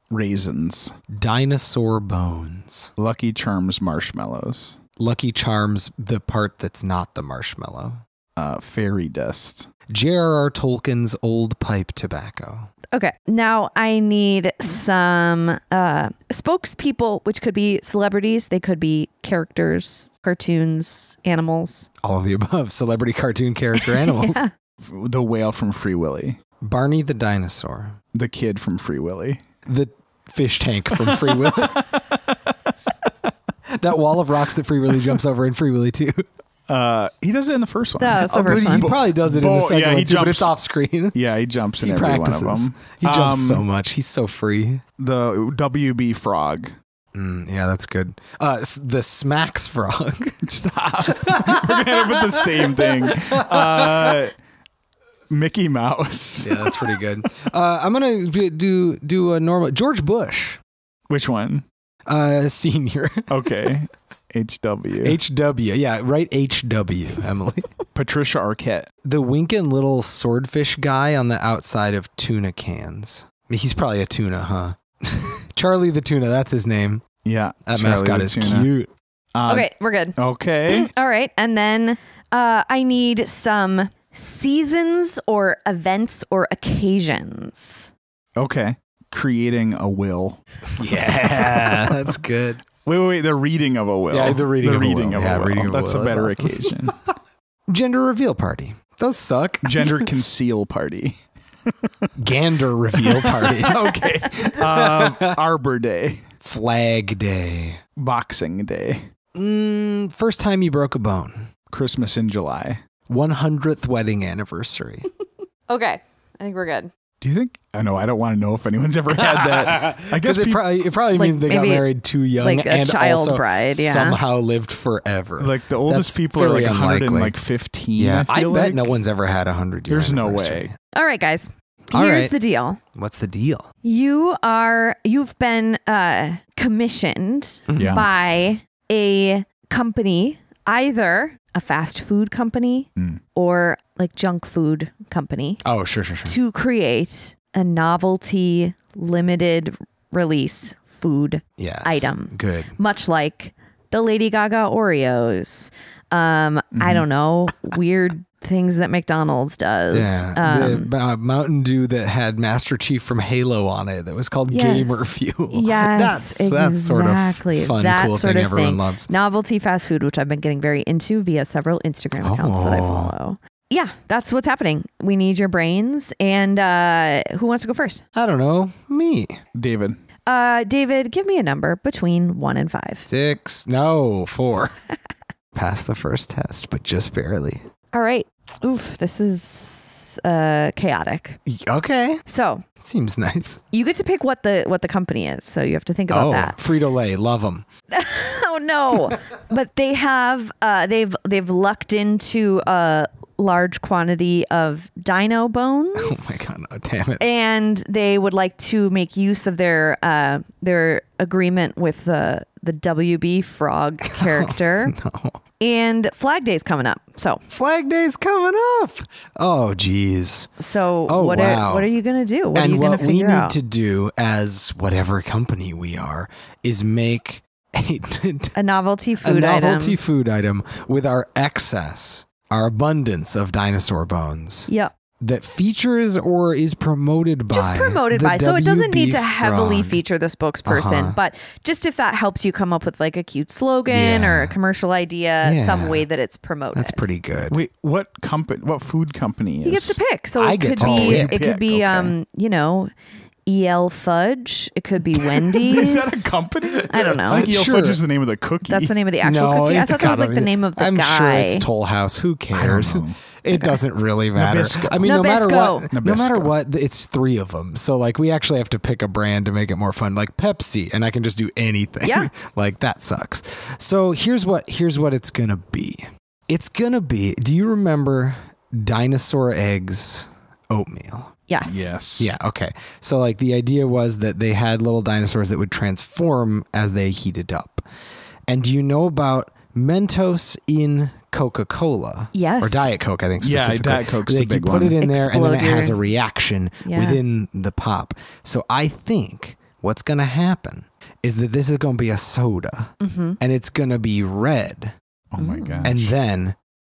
raisins, dinosaur bones, Lucky Charms marshmallows, Lucky Charms, the part that's not the marshmallow. uh, fairy dust. J.R.R. Tolkien's old pipe tobacco. Okay. Now I need some uh, spokespeople, which could be celebrities. They could be characters, cartoons, animals. All of the above. Celebrity cartoon character animals. Yeah. The whale from Free Willy. Barney the dinosaur. The kid from Free Willy. The fish tank from Free Willy. that wall of rocks that Free Willy jumps over in Free Willy too. Uh, he does it in the first one. That's the Oh, but first he one. probably does it in the second yeah, one he too, but it's jumps- off screen. Yeah, he jumps in He every practices. one of them. He jumps Um, so much. He's so free. The WB frog. Mm, yeah, that's good. Uh, the smacks frog. Stop. We're gonna end up with the same thing. Uh, Mickey Mouse. yeah, that's pretty good. Uh, I'm gonna do do a normal George Bush, Which one? uh, senior. Okay. HW. HW. Yeah, right. HW. Emily. Patricia Arquette. the winking little swordfish guy on the outside of tuna cans. I mean, He's probably a tuna, huh? Charlie the tuna. That's his name. Yeah. That Charlie mascot the is Tuna. cute. Uh, okay, we're good. Okay. All right. And then uh, I need some seasons or events or occasions. Okay. Creating a will. Yeah, that's good. Wait, wait, wait. The reading of a will. Yeah, the reading the of a will. of Yeah, a will. reading of a That's will. a better That's awesome. occasion. Gender reveal party. Those suck. Gender conceal party. Gander reveal party. Okay. Um, Arbor Day. Flag day. Boxing Day. Mm, first time you broke a bone. Christmas in July. 100th wedding anniversary. Okay. I think we're good. Do you think? I know. I don't want to know if anyone's ever had that. I guess it, peop- probably, it probably Like, means they got married too young like a and child also bride, yeah. somehow lived forever. like the oldest That's people are like very unlikely. 115. yeah, I, I, bet like. no one's ever had a 100 year There's no way. All right, guys. All Here's right. the deal. What's the deal? You are you've been uh commissioned Yeah. by a company, either a fast food company Mm. or like junk food company Oh, sure, sure, sure. to create a novelty limited release food Yes. item. Good. much like the Lady Gaga Oreos. Um, Mm-hmm. I don't know, weird things that McDonald's does. Yeah, Um, the uh, Mountain Dew that had Master Chief from Halo on it that was called Yes. Gamer Fuel. Yes, that's that's sort exactly. of fun, that cool sort thing of everyone thing. loves. Novelty fast food, which I've been getting very into via several Instagram accounts that I Oh. follow. Yeah, that's what's happening. We need your brains. And uh, who wants to go first? I don't know, me David. Uh, David, give me a number between one and five. six, no four. Passed the first test, but just barely. All right. Oof, this is uh, chaotic. Okay, So seems nice. you get to pick what the what the company is. So you have to think about oh, that. Frito Lay, love them. Oh no! but they have uh, they've they've lucked into a large quantity of dino bones. Oh my god, no, damn it. And they would like to make use of their uh, their agreement with the the WB frog character. No. And Flag Day's coming up. So Flag Day's coming up. Oh, geez. so Oh, what wow. are what are you gonna do? What are and you gonna what we need to do as whatever company we are is make a, a novelty a novelty item. food item with our excess, our abundance of dinosaur bones Yep. that features or is promoted by. just promoted the by. So it doesn't need WB to heavily feature the spokesperson, Uh-huh. but just if that helps you come up with like a cute slogan or a commercial idea, Yeah. some way that it's promoted. That's pretty good. Wait, what company? What food company is? he gets to pick. So I it get could to be pick. it could be Okay. um, you know, EL Fudge. It could be Wendy's. Is that a company? I don't know. I think Eel Sure. Fudge is the name of the cookie. That's the name of the actual no, cookie. I thought that was gotta like the name of the I'm guy. sure it's Toll House. Who cares? know. It doesn't really matter. Nabisco. I mean, no matter Nabisco. what, no matter what, it's three of them. So like, we actually have to pick a brand to make it more fun, like Pepsi, and I can just do anything. Yeah. like that sucks. So here's what here's what it's gonna be. It's gonna be. Do you remember dinosaur eggs oatmeal? Yes. yes. Yeah, okay. So like the idea was that they had little dinosaurs that would transform as they heated up. And do you know about Mentos in Coca-Cola? Yes. Or Diet Coke, I think Yeah, specifically. Diet Coke's the like big you put one. it in there and then it Explode has a reaction Yeah. within the pop. So I think what's going to happen is that this is going to be a soda Mm-hmm. and it's going to be red. Oh my god. And then